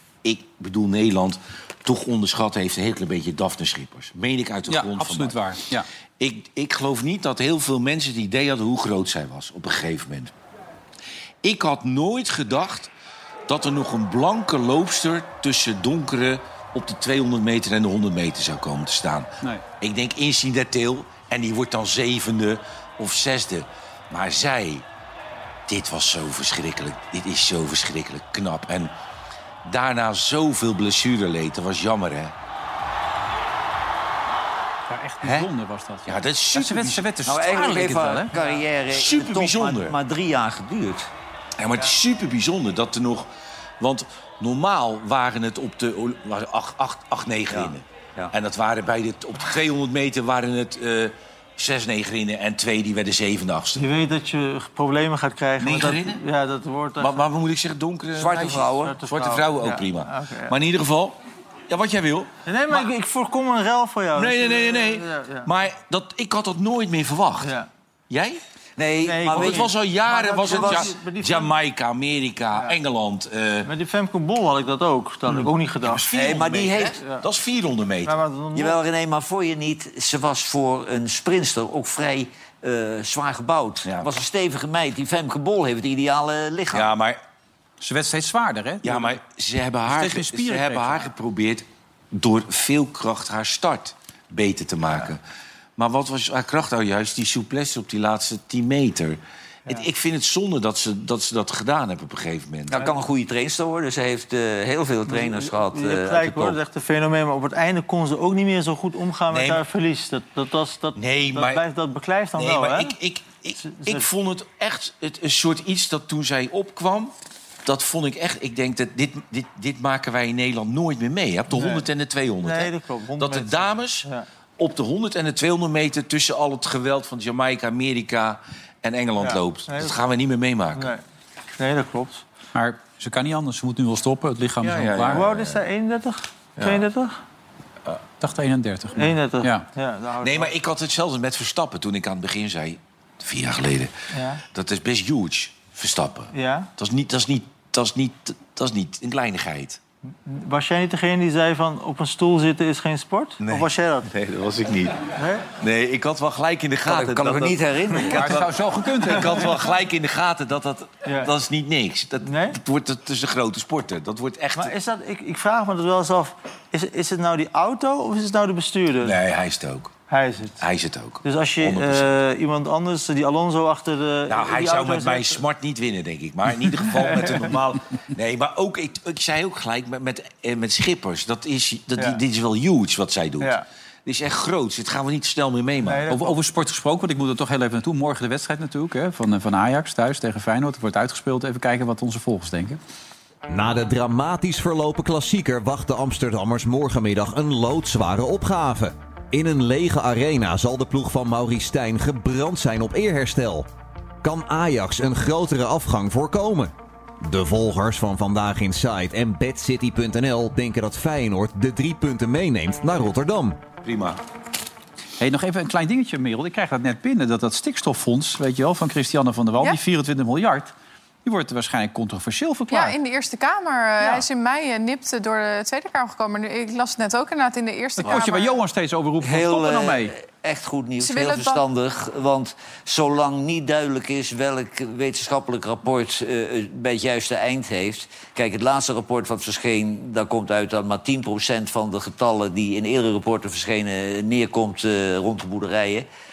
ik bedoel Nederland, toch onderschat heeft. Een heel klein beetje Daphne Schippers. Meen ik uit de Ja, grond van absoluut mijn- waar. Ja. Ik, ik geloof niet dat heel veel mensen het idee hadden hoe groot zij was op een gegeven moment. Ik had nooit gedacht dat er nog een blanke loopster tussen donkere op de 200 meter en de 100 meter zou komen te staan. Nee. Ik denk incidenteel en die wordt dan zevende of zesde. Maar zij, dit was zo verschrikkelijk. Dit is zo verschrikkelijk knap. En daarna zoveel blessureleed. Dat was jammer, hè? Ja, echt Hè? bijzonder was dat. Ja, dat is Ja, ze super. werd, ze werd dus Nou, eigenlijk gevaarlijk heeft in het wel, haar hè? carrière in de Super top maar- bijzonder. maar drie jaar geduurd. Ja, maar het is super bijzonder dat er nog. Want normaal waren het op de 8-9 rinnen. ja. En dat waren bij de, op de 200 meter waren het eh 6 rinnen en twee die werden 7 achtste. Je weet dat je problemen gaat krijgen. met dat, Negerinnen? ja, dat wordt... Maar, maar wat moet ik zeggen, donkere Zwarte meisjes? vrouwen. Zwarte vrouwen, ook Ja, prima. oké, ja. Maar in ieder geval, ja, wat jij wil. Nee, maar, ik, ik voorkom een rel voor jou. Nee, nee, Dus, nee, eh, nee. nee. ja, ja. Maar dat, ik had dat nooit meer verwacht. Ja. Jij? Nee, Nee, maar ik- Want weet het je- was al jaren, dat was het was- ja, maar die- Jamaica, Amerika, Engeland. eh, Met die Femke Bol had ik dat ook. Dat had ik ook niet gedacht. Nee, maar die 400 meter, heeft- hè? Dat is 400 meter. Ja, maar dan- Jawel, René, maar voor je niet. Ze was voor een sprinster ook vrij eh, zwaar gebouwd. Ja. was een stevige meid. Die Femke Bol heeft het ideale lichaam. Ja, maar Ze werd steeds zwaarder, Ah. hè? Ja, maar ze hebben haar, steeds meer ze spieren hebben kreeg. haar geprobeerd door veel kracht haar start beter te maken. Maar wat was haar kracht nou juist? Die souplesse op die laatste 10 meter. Het- ik vind het zonde dat ze, dat ze dat gedaan hebben op een gegeven moment. Dat Nou, kan een goede trainster worden. Ze heeft eh, heel veel trainers gehad. Je eh, hebt uit de gelijk top. hoor, dat is echt een fenomeen. Maar op het einde kon ze ook niet meer zo goed omgaan Nee, met haar maar- verlies. Dat, dat, was, dat, Nee, dat, maar- blijft, dat beklijft dan nee, wel, maar hè? ik, ik, ik, Ze- ze- ik vond het echt het, een soort iets dat toen zij opkwam... dat vond ik echt... Ik denk, dat dit, dit, dit maken wij in Nederland nooit meer mee. Hè? Op de 100 en de 200. Nee, hè? dat klopt. 100 Dat de meter. dames Ja. op de 100 en de 200 meter... tussen al het geweld van Jamaica, Amerika en Engeland Ja. loopt. Nee, dat dat- gaan we niet meer meemaken. Nee. nee, dat klopt. Maar ze kan niet anders. Ze moet nu wel stoppen. Het lichaam Ja, is ja, al ja. klaar. Hoe oud is zij? 31? 32? Ik dacht 31. 31. Ja. ja daar houdt Nee, het maar ik had hetzelfde met Verstappen toen ik aan het begin zei... vier jaar geleden. Ja. Dat is best huge, Verstappen. op. Ja? Dat, is niet, dat, is niet, dat, is niet, dat is niet een kleinigheid. Was jij niet degene die zei van op een stoel zitten is geen sport? Of was jij dat? Nee, dat was ik niet. Nee? Nee, ik had wel gelijk in de gaten. Ik kan dat, me dat- niet herinneren. Maar het zou zo gekund Ik hebben. had wel gelijk in de gaten dat dat, Ja. dat is niet niks. Dat, Nee? dat wordt dat is de grote sporten. Dat wordt echt. Maar is dat, ik, ik vraag me dat wel eens af. Is, is het nou die auto of is het nou de bestuurder? Nee, hij is het ook. Hij is het. Hij is het ook. Dus als je 100%. eh, iemand anders, die Alonso achter de. nou, die auto hij zou met zet- mijn smart niet winnen, denk ik. Maar in ieder geval met een normaal. Nee, maar ook, ik, ik zei ook gelijk met, met, eh, met Schippers. Dat is, dat, Ja. Dit is wel huge wat zij doet. Ja. Dit is echt groot. Dit gaan we niet snel meer meemaken. Nee, dat- Over, over sport gesproken, want ik moet er toch heel even naartoe. Morgen de wedstrijd natuurlijk hè, van, eh, van Ajax thuis tegen Feyenoord. Het wordt uitgespeeld. Even kijken wat onze volgers denken. Na de dramatisch verlopen klassieker wacht de Amsterdammers morgenmiddag een loodzware opgave. In een lege arena zal de ploeg van Maurice Stijn gebrand zijn op eerherstel. Kan Ajax een grotere afgang voorkomen? De volgers van Vandaag Inside en BadCity.nl denken dat Feyenoord de drie punten meeneemt naar Rotterdam. Prima. Hey, nog even een klein dingetje, Merel. Ik krijg dat net binnen, dat dat stikstoffonds, weet je wel, van Christiane van der Wal, Ja. die 24 miljard. Die wordt waarschijnlijk controversieel verklaard. Ja, in de Eerste Kamer. Eh, Hij is in mei eh, nipt door de Tweede Kamer gekomen. Nu, Ik las het net ook inderdaad in de Eerste Dat Kamer. wordt je bij Johan steeds over roepen. Heel, Stop er nou eh, mee. Echt goed nieuws, Ze heel willen dan- verstandig. Want zolang niet duidelijk is welk wetenschappelijk rapport eh, eh, bij het juiste eind heeft. Kijk, het laatste rapport wat verscheen, daar komt uit dat maar 10% van de getallen die in eerdere rapporten verschenen eh, neerkomt eh, rond de boerderijen.